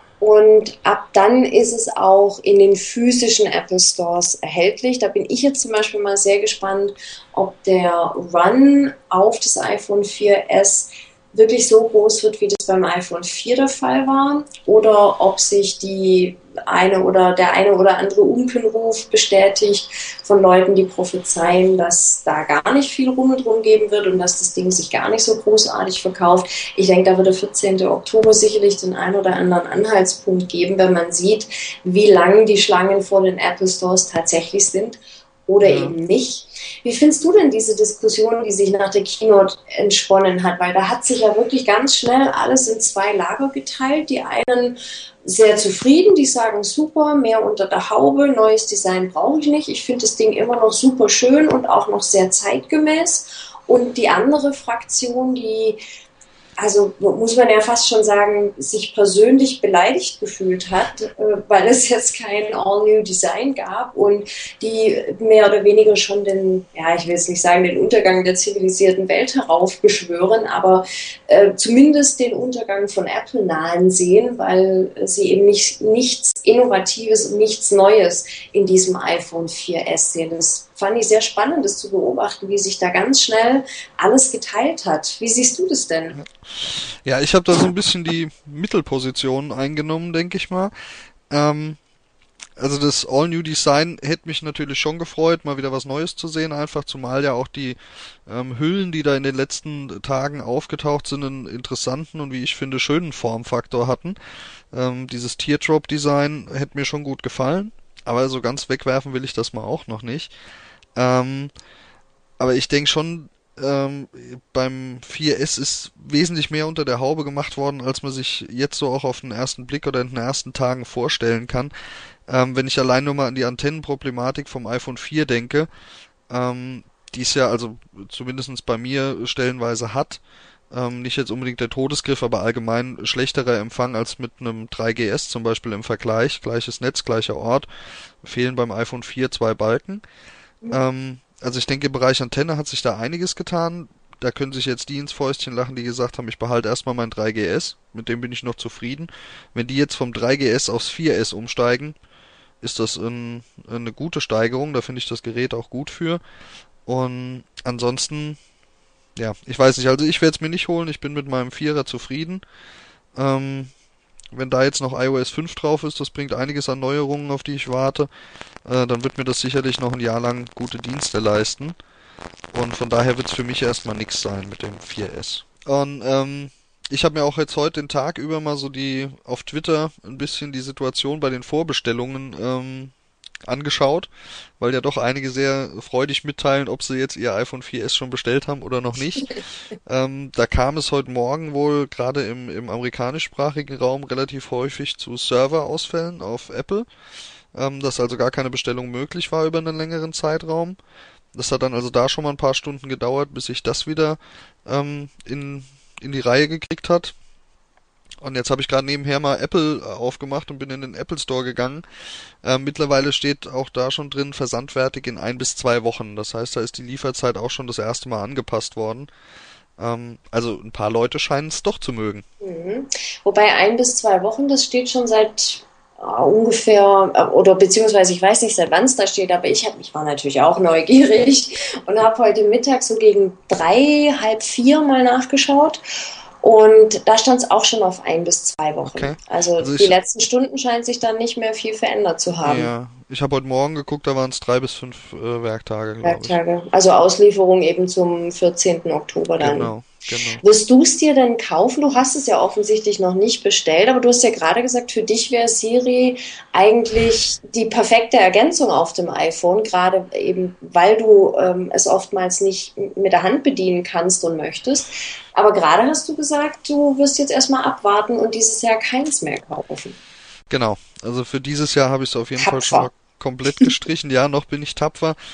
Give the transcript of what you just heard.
und ab dann ist es auch in den physischen Apple Stores erhältlich. Da bin ich jetzt zum Beispiel mal sehr gespannt, ob der Run auf das iPhone 4S wirklich so groß wird, wie das beim iPhone 4 der Fall war, oder ob sich die eine oder der eine oder andere Unkenruf bestätigt von Leuten, die prophezeien, dass da gar nicht viel Rummel drum geben wird und dass das Ding sich gar nicht so großartig verkauft. Ich denke, da wird der 14. Oktober sicherlich den einen oder anderen Anhaltspunkt geben, wenn man sieht, wie lang die Schlangen vor den Apple Stores tatsächlich sind oder ja. eben nicht. Wie findest du denn diese Diskussion, die sich nach der Keynote entsponnen hat? Weil da hat sich ja wirklich ganz schnell alles in zwei Lager geteilt. Die einen sehr zufrieden, die sagen super, mehr unter der Haube, neues Design brauche ich nicht. Ich finde das Ding immer noch super schön und auch noch sehr zeitgemäß. Und die andere Fraktion, die also muss man ja fast schon sagen, sich persönlich beleidigt gefühlt hat, äh, weil es jetzt kein All-New Design gab und die mehr oder weniger schon den, ja, ich will jetzt nicht sagen, den Untergang der zivilisierten Welt heraufbeschwören, aber äh, zumindest den Untergang von Apple nahen sehen, weil sie eben nicht, nichts Innovatives und nichts Neues in diesem iPhone 4S sehen. Das fand ich sehr spannend, das zu beobachten, wie sich da ganz schnell alles geteilt hat. Wie siehst du das denn? Ja, ich habe da so ein bisschen die Mittelposition eingenommen, denke ich mal. Ähm, also das All New Design hätte mich natürlich schon gefreut, mal wieder was Neues zu sehen, einfach zumal ja auch die ähm, Hüllen, die da in den letzten Tagen aufgetaucht sind, einen interessanten und wie ich finde schönen Formfaktor hatten. Ähm, dieses Teardrop Design hätte mir schon gut gefallen, aber so ganz wegwerfen will ich das mal auch noch nicht. Ähm, aber ich denke schon, ähm, beim 4S ist wesentlich mehr unter der Haube gemacht worden, als man sich jetzt so auch auf den ersten Blick oder in den ersten Tagen vorstellen kann. Ähm, wenn ich allein nur mal an die Antennenproblematik vom iPhone 4 denke, ähm, die es ja also zumindestens bei mir stellenweise hat, ähm, nicht jetzt unbedingt der Todesgriff, aber allgemein schlechterer Empfang als mit einem 3GS zum Beispiel im Vergleich, gleiches Netz, gleicher Ort, fehlen beim iPhone 4 zwei Balken. Ähm, also ich denke, im Bereich Antenne hat sich da einiges getan. Da können sich jetzt die ins Fäustchen lachen, die gesagt haben, ich behalte erstmal mein 3GS, mit dem bin ich noch zufrieden. Wenn die jetzt vom 3GS aufs 4S umsteigen, ist das ein, eine gute Steigerung, da finde ich das Gerät auch gut für. Und ansonsten, ja, ich weiß nicht, also ich werde es mir nicht holen, ich bin mit meinem Vierer zufrieden. Ähm, wenn da jetzt noch iOS 5 drauf ist, das bringt einiges an Neuerungen, auf die ich warte, äh, dann wird mir das sicherlich noch ein Jahr lang gute Dienste leisten. Und von daher wird es für mich erstmal nichts sein mit dem 4S. Und ähm, ich habe mir auch jetzt heute den Tag über mal so die auf Twitter ein bisschen die Situation bei den Vorbestellungen ähm, angeschaut, weil ja doch einige sehr freudig mitteilen, ob sie jetzt ihr iPhone 4S schon bestellt haben oder noch nicht. ähm, da kam es heute Morgen wohl gerade im, im amerikanischsprachigen Raum relativ häufig zu Serverausfällen auf Apple, ähm, dass also gar keine Bestellung möglich war über einen längeren Zeitraum. Das hat dann also da schon mal ein paar Stunden gedauert, bis sich das wieder ähm, in, in die Reihe gekriegt hat. Und jetzt habe ich gerade nebenher mal Apple äh, aufgemacht und bin in den Apple Store gegangen. Äh, mittlerweile steht auch da schon drin, versandfertig in ein bis zwei Wochen. Das heißt, da ist die Lieferzeit auch schon das erste Mal angepasst worden. Ähm, also ein paar Leute scheinen es doch zu mögen. Mhm. Wobei ein bis zwei Wochen, das steht schon seit Uh, ungefähr, äh, oder beziehungsweise ich weiß nicht, seit wann es da steht, aber ich, hab, ich war natürlich auch neugierig und habe heute Mittag so gegen drei, halb vier mal nachgeschaut und da stand es auch schon auf ein bis zwei Wochen. Okay. Also, also die letzten Stunden scheint sich dann nicht mehr viel verändert zu haben. Ja, ich habe heute Morgen geguckt, da waren es drei bis fünf äh, Werktage, glaube ich. Werktage. Also Auslieferung eben zum 14. Oktober dann. Genau. Genau. Wirst du es dir denn kaufen? Du hast es ja offensichtlich noch nicht bestellt, aber du hast ja gerade gesagt, für dich wäre Siri eigentlich die perfekte Ergänzung auf dem iPhone, gerade eben, weil du ähm, es oftmals nicht mit der Hand bedienen kannst und möchtest. Aber gerade hast du gesagt, du wirst jetzt erstmal abwarten und dieses Jahr keins mehr kaufen. Genau. Also für dieses Jahr habe ich es auf jeden tapfer. Fall schon mal komplett gestrichen. ja, noch bin ich tapfer.